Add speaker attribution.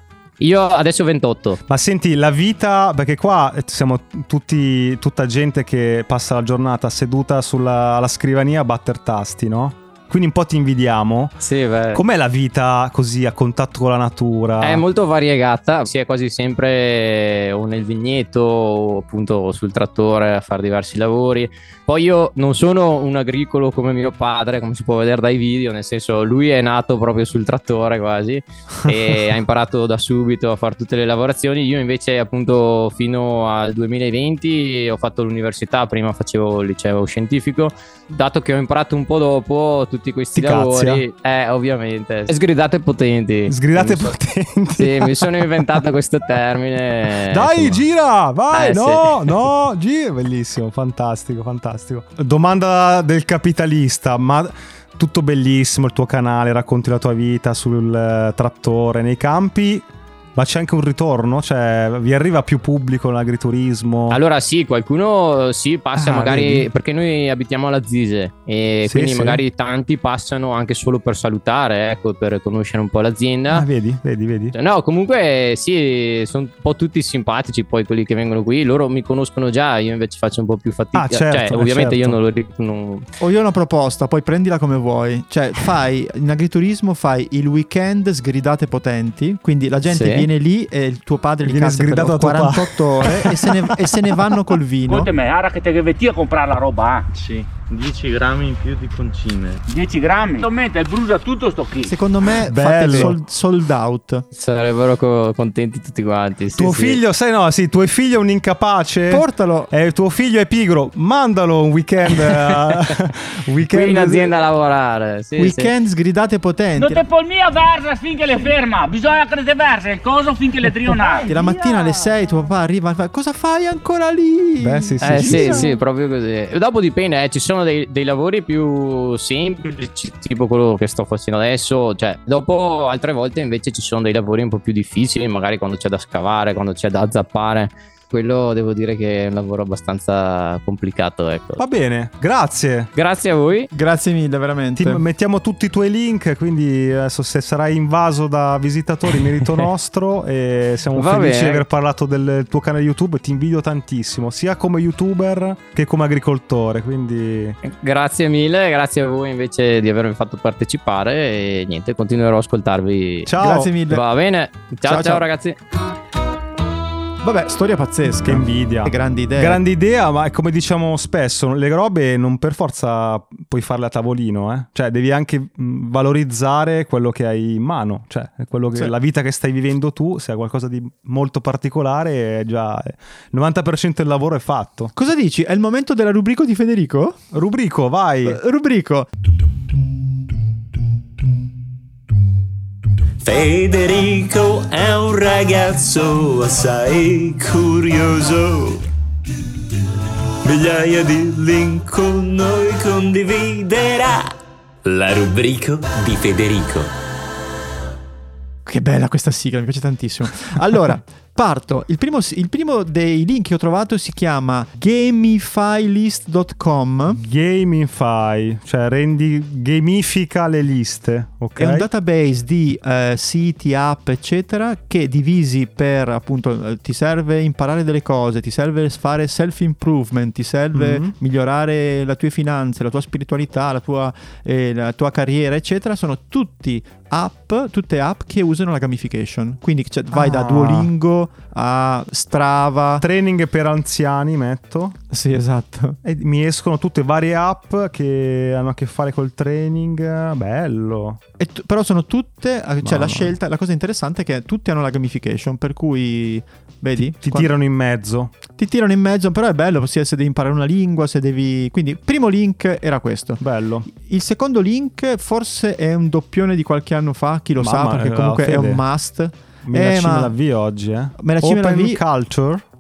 Speaker 1: Io adesso ho 28.
Speaker 2: Ma senti, la vita, perché qua eh, siamo tutti, tutta gente che passa la giornata seduta sulla alla scrivania a batter tasti, no? Quindi un po' ti invidiamo.
Speaker 1: Sì, beh.
Speaker 2: Com'è la vita così a contatto con la natura?
Speaker 1: È molto variegata, si è quasi sempre o nel vigneto o appunto sul trattore a fare diversi lavori. Poi io non sono un agricolo come mio padre, come si può vedere dai video, nel senso lui è nato proprio sul trattore quasi e ha imparato da subito a fare tutte le lavorazioni. Io invece appunto fino al 2020 ho fatto l'università, prima facevo il liceo scientifico, dato che ho imparato un po' dopo tutti questi
Speaker 2: Ti
Speaker 1: lavori, eh, ovviamente. Sgridate potenti.
Speaker 2: Sgridate
Speaker 1: Mi so-
Speaker 2: potenti.
Speaker 1: sì, mi sono inventato questo termine.
Speaker 2: Dai,
Speaker 1: insomma.
Speaker 2: gira, vai,
Speaker 1: Eh,
Speaker 2: no,
Speaker 1: sì.
Speaker 2: no, gira, bellissimo, fantastico, fantastico. Domanda del capitalista, ma tutto bellissimo il tuo canale, racconti la tua vita sul eh, trattore, nei campi, ma c'è anche un ritorno? Cioè, vi arriva più pubblico l'agriturismo?
Speaker 1: Allora sì, qualcuno eh, sì passa
Speaker 2: Ah,
Speaker 1: magari
Speaker 2: vedi.
Speaker 1: perché noi abbiamo alla Zise e
Speaker 2: Sì,
Speaker 1: quindi
Speaker 2: sì.
Speaker 1: magari tanti passano anche solo per salutare, ecco, per conoscere un po' l'azienda.
Speaker 2: Ah, vedi, vedi, vedi.
Speaker 1: No, comunque sì, sono un po' tutti simpatici poi quelli che vengono qui, loro mi conoscono già, io invece faccio un po' più fatica.
Speaker 2: Ah, certo,
Speaker 1: cioè,
Speaker 2: eh,
Speaker 1: ovviamente
Speaker 2: certo.
Speaker 1: io non lo ri- non-
Speaker 3: Ho io una proposta, poi prendila come vuoi. Cioè, fai in agriturismo fai il weekend sgridate potenti, quindi la gente
Speaker 1: Sì.
Speaker 3: viene lì e il tuo padre li
Speaker 2: Viene
Speaker 3: cazza per
Speaker 2: sgridato a tuo
Speaker 3: 48
Speaker 2: padre.
Speaker 3: ore e se, ne, e se ne vanno col vino.
Speaker 4: Ascolta me, ara che te che vetti a comprare la roba, eh.
Speaker 5: Sì, 10 grammi in più di concime.
Speaker 4: 10 grammi. Mentre il brucia tutto sto chi.
Speaker 3: Secondo me fate il
Speaker 2: Bello.
Speaker 3: sold, sold out.
Speaker 1: sarebbero co- contenti tutti quanti. sì,
Speaker 2: tuo
Speaker 1: sì.
Speaker 2: figlio, sai no, sì, tuo figlio è un incapace.
Speaker 3: Portalo.
Speaker 2: Eh, tuo figlio è pigro, mandalo un weekend, a- weekend
Speaker 1: qui in azienda a lavorare. Sì, sì.
Speaker 3: weekend sgridate
Speaker 4: Non
Speaker 3: potenti.
Speaker 4: te polmia versa finché le ferma. Bisogna che te versa il coso finché le trionate.
Speaker 3: La mattina alle 6 tuo papà arriva e fa cosa fai ancora lì?
Speaker 2: ah. Beh, sì,
Speaker 1: Eh sì,
Speaker 3: Sì.
Speaker 1: sì, proprio così. E Dopo dipende, eh, ci sono dei, dei lavori più semplici, tipo quello che sto facendo adesso. Cioè, dopo altre volte invece ci sono dei lavori un po' più difficili, magari quando c'è da scavare, quando c'è da zappare. Quello devo dire che è un lavoro abbastanza complicato, ecco.
Speaker 2: Va bene, grazie.
Speaker 1: Grazie a voi.
Speaker 3: Grazie mille, veramente.
Speaker 2: Ti mettiamo tutti i tuoi link, quindi adesso se sarai invaso da visitatori merito nostro e siamo
Speaker 1: Va
Speaker 2: felici
Speaker 1: bene.
Speaker 2: di aver parlato del tuo canale YouTube, ti invidio tantissimo, sia come youtuber che come agricoltore, quindi
Speaker 1: Grazie mille, grazie a voi invece di avermi fatto partecipare e niente, continuerò a ascoltarvi.
Speaker 2: ciao.
Speaker 3: Grazie mille.
Speaker 1: Va bene.
Speaker 3: Ciao,
Speaker 1: Ciao ciao,
Speaker 3: ciao.
Speaker 1: ragazzi.
Speaker 3: Vabbè, storia pazzesca.
Speaker 2: Che invidia.
Speaker 3: Grandi idee.
Speaker 2: Grande idea, ma come diciamo spesso, le robe non per forza puoi farle a tavolino, eh? cioè devi anche mh, valorizzare quello che hai in mano, cioè quello che-
Speaker 3: Sì.
Speaker 2: la vita che stai vivendo tu, se è qualcosa di molto particolare, è già il 90% del lavoro è fatto.
Speaker 3: Cosa dici? È il momento della rubrico di Federico?
Speaker 2: Rubrico, vai!
Speaker 3: Eh, Rubrico.
Speaker 6: Federico è un ragazzo assai curioso. Migliaia di link con noi condividerà. La rubrica di Federico.
Speaker 3: Che bella questa sigla, mi piace tantissimo. Allora, parto. Il primo, il primo dei link che ho trovato si chiama gamifylist.com.
Speaker 2: Gamify, cioè rendi gamifica le liste, ok?
Speaker 3: È un database di eh, siti, app, eccetera, che divisi per appunto eh, ti serve imparare delle cose, ti serve fare self-improvement, ti serve
Speaker 2: Mhm.
Speaker 3: migliorare le tue finanze, la tua spiritualità, la tua, eh, la tua carriera, eccetera. Sono tutti app, tutte app che usano la gamification. Quindi cioè, vai da
Speaker 2: Ah.
Speaker 3: Duolingo a Strava.
Speaker 2: Training per anziani metto
Speaker 3: Sì, esatto.
Speaker 2: e mi escono tutte varie app che hanno a che fare col training. Bello.
Speaker 3: E tu- però sono tutte, cioè
Speaker 2: Mamma.
Speaker 3: la scelta, la cosa interessante è che tutti hanno la gamification, per cui vedi,
Speaker 2: Ti
Speaker 3: Qua-
Speaker 2: tirano in mezzo.
Speaker 3: ti tirano in mezzo, però è bello, sia se devi imparare una lingua, se devi... Quindi, primo link era questo.
Speaker 2: Bello.
Speaker 3: Il secondo link forse è un doppione di qualche anno fa, chi lo
Speaker 2: Mamma,
Speaker 3: sa, perché
Speaker 2: eh,
Speaker 3: comunque è
Speaker 2: Fede.
Speaker 3: un must.
Speaker 2: Me la
Speaker 3: Eh,
Speaker 2: ci
Speaker 3: ma-
Speaker 2: me la vi oggi, eh.
Speaker 3: Me la ci me la
Speaker 2: Open
Speaker 3: vi-
Speaker 2: Culture.